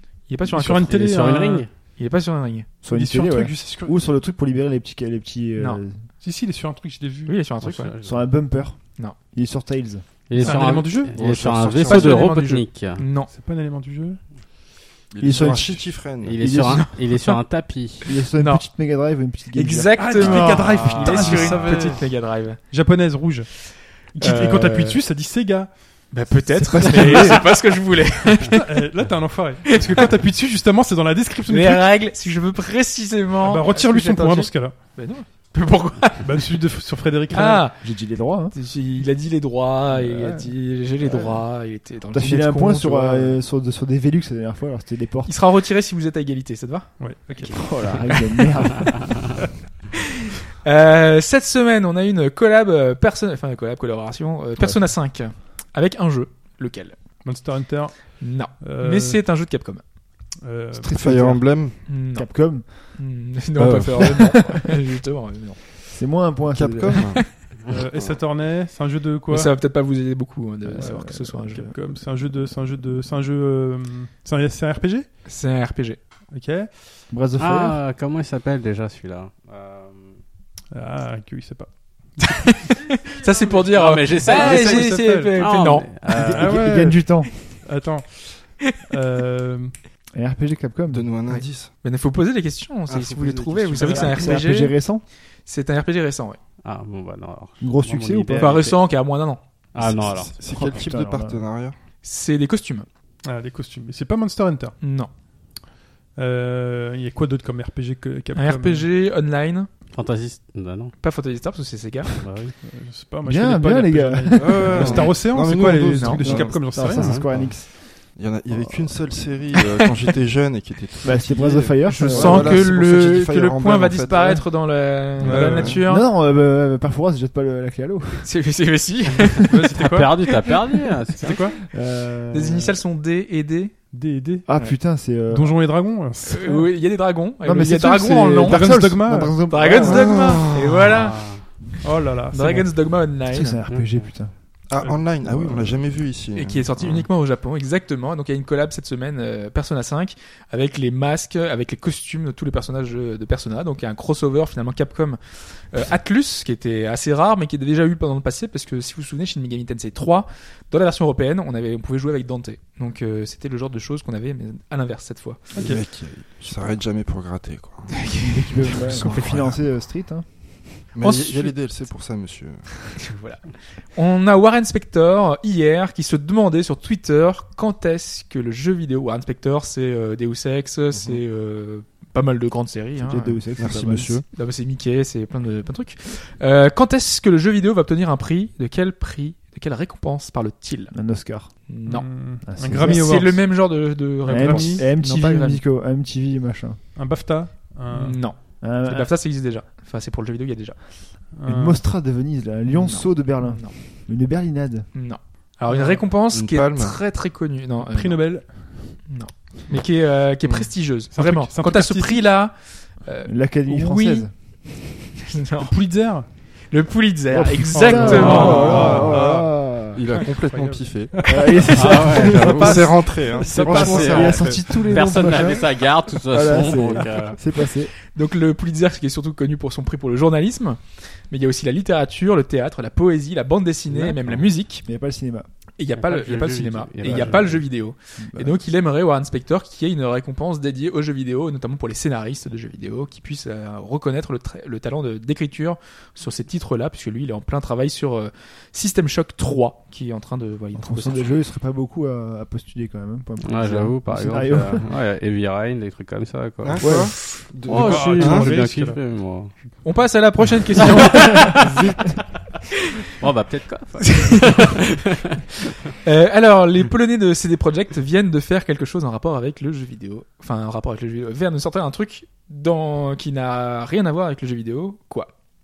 Il est pas sur Il un est sur une coffre. télé. sur une un- ring. Il est pas sur un ring. Sur il est une sur un télé, truc. ouais. je sais ce que- Ou sur le truc pour libérer les petits. Les petits euh, Non. Si, si, il est sur un truc, je l'ai vu. Oui, il est sur un truc. ouais. Sur un bumper. Non. Il est sur Tails. Il est C'est sur un un, élément du jeu il est sur un Pas vaisseau de un élément du jeu. Robotnik. Non. C'est pas un élément du jeu. Il est sur un une- shitty friend. Il est est sur sur- un, il est sur un tapis. Il est sur une Non. petite Mega Drive ou une petite Game Gear. Exactement. Ah, Mega Drive, il putain, est je sur une savais. petite Mega Drive. Japonaise, rouge. Qui- Et quand Euh. t'appuies dessus, ça dit Sega. Bah peut-être, pas ce que je mais c'est pas ce que je voulais. Putain, euh, là, t'es un enfoiré. Parce que quand t'appuies dessus, justement, c'est dans la description du Les truc. règles, si je veux précisément. Ah Bah, retire-lui son point dans ce cas-là. Bah non. Mais pourquoi Bah, celui de, sur Frédéric Renal. Ah, J'ai dit les droits. Hein. il a dit les droits, il a Ouais. dit j'ai les droits, il était dans le T'as dîner filé de un cons, point tu sur, vois. euh, sur, de- sur des Velux la dernière fois, alors c'était des portes. Il sera retiré si vous êtes à égalité, ça te va Ouais, ok. Oh la règle de merde. Euh, Cette semaine, on a une collab, euh, perso- enfin collab, collaboration, euh, Persona 5, avec un jeu. Lequel Monster Hunter. Non. euh, Mais c'est un jeu de Capcom. euh, Street Fire Fighter. Emblem. Non. Capcom. Mm, Non, pas Euh. faire. non. Justement, non. C'est moins un point. c'est- Capcom. euh, et Saturnet. C'est un jeu de quoi Euh, Mais ça va peut-être pas vous aider beaucoup hein, de Ouais, savoir que ce soit un jeu. Capcom, c'est un jeu de, c'est un jeu de, c'est un jeu, euh, c'est un, c'est un RPG. C'est un RPG. Ok. Breath of Fire. Ah, comment il s'appelle déjà celui-là Euh, Ah, que oui, c'est pas. Ça, c'est pour dire. Non, euh, mais j'essaie. Ah, j'essaie, j'ai ça essayé, s'appelle. fait- fait- Ah, non. mais, euh, Il- Ah il- Il ouais. gagne du temps. Attends. euh, Un RPG Capcom. Donne-nous un indice. Mais il faut poser des questions. c'est- Ah, si faut vous les poser des trouvez, vous savez que c'est un C'est un RPG RPG. récent. C'est un RPG récent, ouais. Ah, bon, bah non. alors. Gros Moi, mon succès ou idée, pas elle Enfin, était- récent, qui a moins d'un an. Ah, non, C'est- alors. C'est Oh, quel putain, type de alors là. partenariat C'est des costumes. ah, les costumes. Mais c'est pas Monster Hunter. Non. Euh, Il y a quoi d'autre comme RPG que Capcom Un RPG online. Fantasy. Bah non. Pas Fantasy Star, parce que c'est Sega. Bah oui. Euh, Je sais pas. Moi, Bien, je connais bien, pas les RPG. gars. Euh, Star Ocean, Non, mais c'est nous, quoi on les bosse, trucs de chez non. Capcom J'en sais Alors, rien. ça, c'est hein. Square Enix. Il y en a- il y avait qu'une seule série euh, quand j'étais jeune et qui était. très Bah, c'est vieille. Breath of Fire. Je euh, sens voilà, que c'est pour ça que j'ai le, dit que Fire le Emblem, point va en fait, disparaître dans la, dans Ouais, la ouais. nature. Non, non, euh, bah, Parfois, je jette pas le- la clé à l'eau. C'est, c'est, si. Ouais, C'était T'as quoi perdu, t'as perdu. là. C'est C'était quoi Euh, Les initiales sont D et D. D&D. Ah Ouais. putain, c'est. euh, Donjons et Dragons. hein. Euh, oui, Il y a des dragons. Non, mais il y a c'est dragons sûr, en c'est long. Dark Dragon's Souls. Dogma. Non, Dragon's Dogma. Dragon's Ah, Dogma. Et Ah, voilà. Oh là là. c'est Dragon's Dogma c'est vrai que Online. C'est un RPG, putain. Ah, online. Ah oui, on l'a jamais vu ici. Et qui est sorti uniquement au Japon, exactement. Donc il y a une collab cette semaine, euh, Persona 5, avec les masques, avec les costumes de tous les personnages euh, de Persona. Donc il y a un crossover finalement Capcom euh, Atlus, qui était assez rare, mais qui était déjà eu pendant le passé, parce que si vous vous souvenez, Shin Megami Tensei 3, dans la version européenne, on, avait, on pouvait jouer avec Dante. Donc euh, c'était le genre de choses qu'on avait, mais à l'inverse cette fois. bon. Le mec, il il s'arrête jamais pour gratter, quoi. Qui peut, ouais, sont on fait incroyables. financer euh, Street. Hein. Mais il y a Ensuite- les DLC pour ça, monsieur. voilà. On a Warren Spector euh, hier qui se demandait sur Twitter quand est-ce que le jeu vidéo Warren Spector, c'est euh, Deus Ex, c'est euh, pas mal de grandes séries. hein. J'ai Deus Ex, c'est Merci, pas mal. monsieur. Non, mais Bah, c'est Mickey, c'est plein de, plein de trucs. Euh, quand est-ce que le jeu vidéo va obtenir un prix De quel prix De quelle récompense parle-t-il Un Oscar. Non. Mm, Ah, un c'est- Grammy C'est Award. le même genre de, de Un récompense. M- Non, pas MTV Grammy. Musico, MTV machin. Un BAFTA. Un, Non. Ah. Un- Le BAFTA, ça existe déjà. Enfin, c'est pour le jeu vidéo, il y a déjà. un- Euh, Une Mostra de Venise, là, un lionceau de Berlin. Non. Une berlinade. Non. Alors, une récompense Une qui palme. est très très connue. Non, euh, prix non. Nobel. Mm. Non. Mais qui est, euh, qui est prestigieuse. C'est un truc- Vraiment. c'est un Quand truc à ce artistique. prix-là. euh, L'Académie Oui. française. non. Pulitzer. Le Pulitzer, Oh, putain. Ah, exactement. Oh là là. Il a complètement piffé. Ah, et c'est ça. On s'est rentré. Hein. C'est Franchement, passé, ça- hein. il a sorti tous les noms Personne de n'a machin. mis sa garde, de toute Voilà, façon. c'est- donc, euh, C'est passé. Donc le Pulitzer qui est surtout connu pour son prix pour le journalisme, mais il y a aussi la littérature, le théâtre, la poésie, la bande dessinée, et même la musique. Il n'y a pas le cinéma. Et il n'y a, pas le, il y a pas le jeu cinéma, vidéo. et il n'y a pas le jeu vidéo. Et donc il aimerait Warren Spector qui ait une récompense dédiée aux jeux vidéo, notamment pour les scénaristes de jeux vidéo, qui puissent euh, reconnaître le, tra- le talent de- d'écriture sur ces titres-là, puisque lui il est en plein travail sur euh, System Shock 3, qui est en train de... voilà, il est en En train de fonction des jeux, il serait pas beaucoup à, à postuler quand même. hein, pour un Ouais, Pulitzer. j'avoue, par exemple. Scénario. euh, ouais, Heavy Rain, des trucs comme ça, quoi. Hein, Ouais. quoi Oh, De- je de- suis- Ah, moi, hein. j'ai bien Risque, là. kiffé, moi. On passe à la prochaine question. Oh, bah, peut-être Ah, quoi. Euh, alors, les Polonais de CD Projekt viennent de faire quelque chose en rapport avec le jeu vidéo. Enfin, un rapport avec le jeu vidéo. Viennent de sortir un truc dans... qui n'a rien à voir avec le jeu vidéo. Quoi